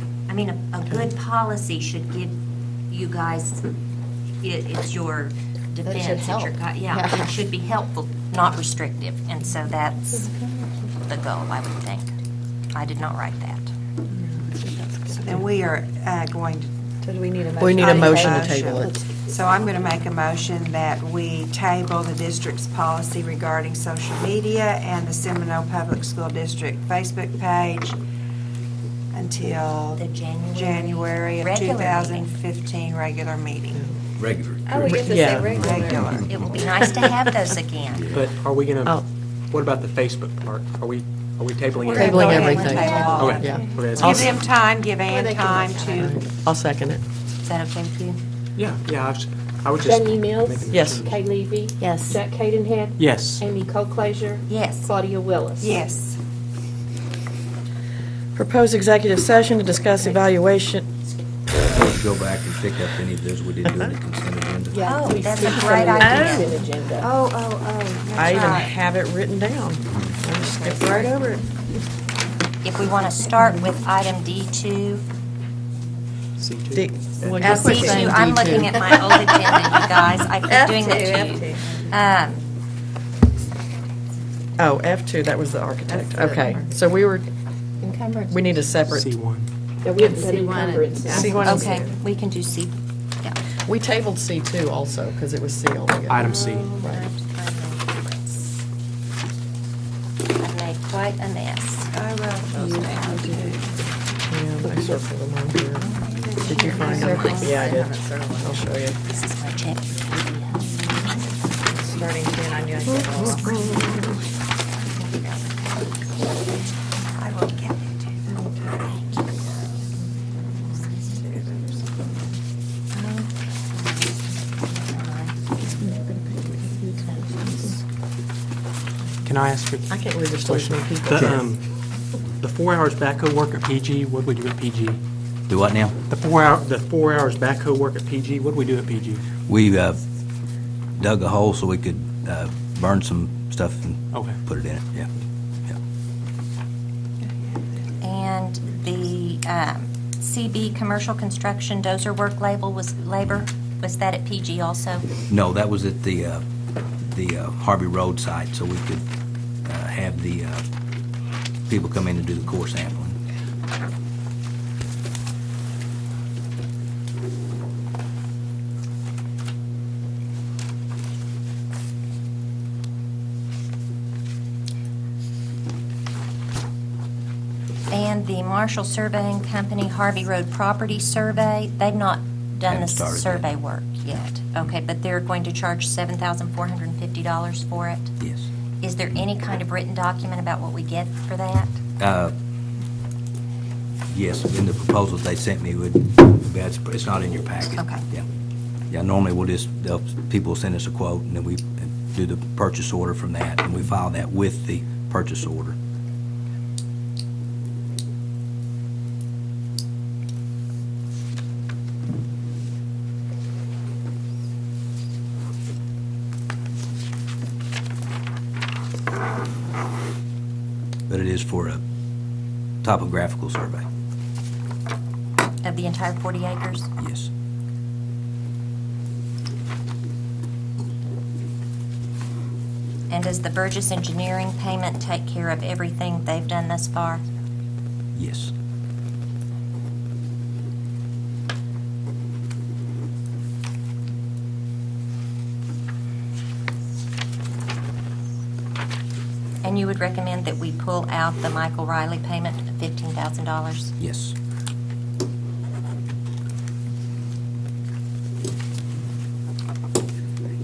I mean, a, a good policy should give you guys, it, it's your defense. it's your help. gui- Yeah, Yeah. it should be helpful, not restrictive, and so that's the goal, I would think. I did not write that. And we are uh, going to. So do we need a motion? We need a I motion to motion. table it. So I'm going to make a motion that we table the district's policy regarding social media and the Seminole Public School District Facebook page until The January- January of Regular meeting. 2015 regular meeting. Regular. Oh, we get to say Yeah. regular. Regular. It would be nice to have those again. But are we gonna, Oh. what about the Facebook part? Are we, are we tabling We're gonna it? go Tabling ahead and everything. table all of Okay. it. Yeah. Okay, that's- Give them time, give Ann they can time look to. I'll second it. Is that okay with you? Yeah, yeah, I was, I was just. Jenny Mills. making a Yes. Kay Levy. Yes. Jack Cadenhead. Yes. Amy Coclaser. Yes. Claudia Willis. Yes. Propose executive session to discuss evaluation, Let's Go back and pick up any of those we didn't do in the consent agenda. Yeah, Oh, we that's see a some great of the idea. consent agenda. Oh, oh, oh, I that's even right. have it written down. I just skipped right over it. If we want to start with item D2. C2. The- well, Uh, just quit C2, saying I'm D2. looking at my old agenda, you guys. I keep doing that to you. Um, Oh, F2, that was the architect. Okay, so we were, Encumbrance. we need a separate, C1. Now, we have the encumbrances. C1 and Okay, we can do C, yeah. We tabled C2 also, because it was C only. Item C. I've made quite a mess. I wrote those down too. Yeah, I circled them on here. Did you find them? Yeah, I did. I'll show you. This is my check. Starting soon, I knew I said all. I will get it. Can I ask for? I can't believe there's still so many people. The, um, the four hours backhoe work at PG, what do we do at PG? Do what now? The four hour, the four hours backhoe work at PG, what do we do at PG? We uh, dug a hole so we could uh, burn some stuff Okay. and put it in it, yeah. yeah. And the um, CB, commercial construction dozer work label was labor, was that at PG also? No, that was at the, uh, the uh, Harvey Road site, so we could uh, have the uh, people come in and do the core sampling. And the Marshall Surveying Company Harvey Road Property Survey, they've not done the Haven't started yet. survey work yet. Okay, but they're going to charge $7,450 for it? Yes. Is there any kind of written document about what we get for that? Uh, Yes, in the proposals they sent me would, that's- it's not in your packet. Okay. Yeah. Yeah, normally we'll just, they'll- people send us a quote, and then we do the purchase order from that, and we file that with the purchase order. But it is for a topographical survey, Of the entire 40 acres? yes. And does the Burgess Engineering payment take care of everything they've done thus far? Yes. And you would recommend that we pull out the Michael Riley payment of $15,000? Yes.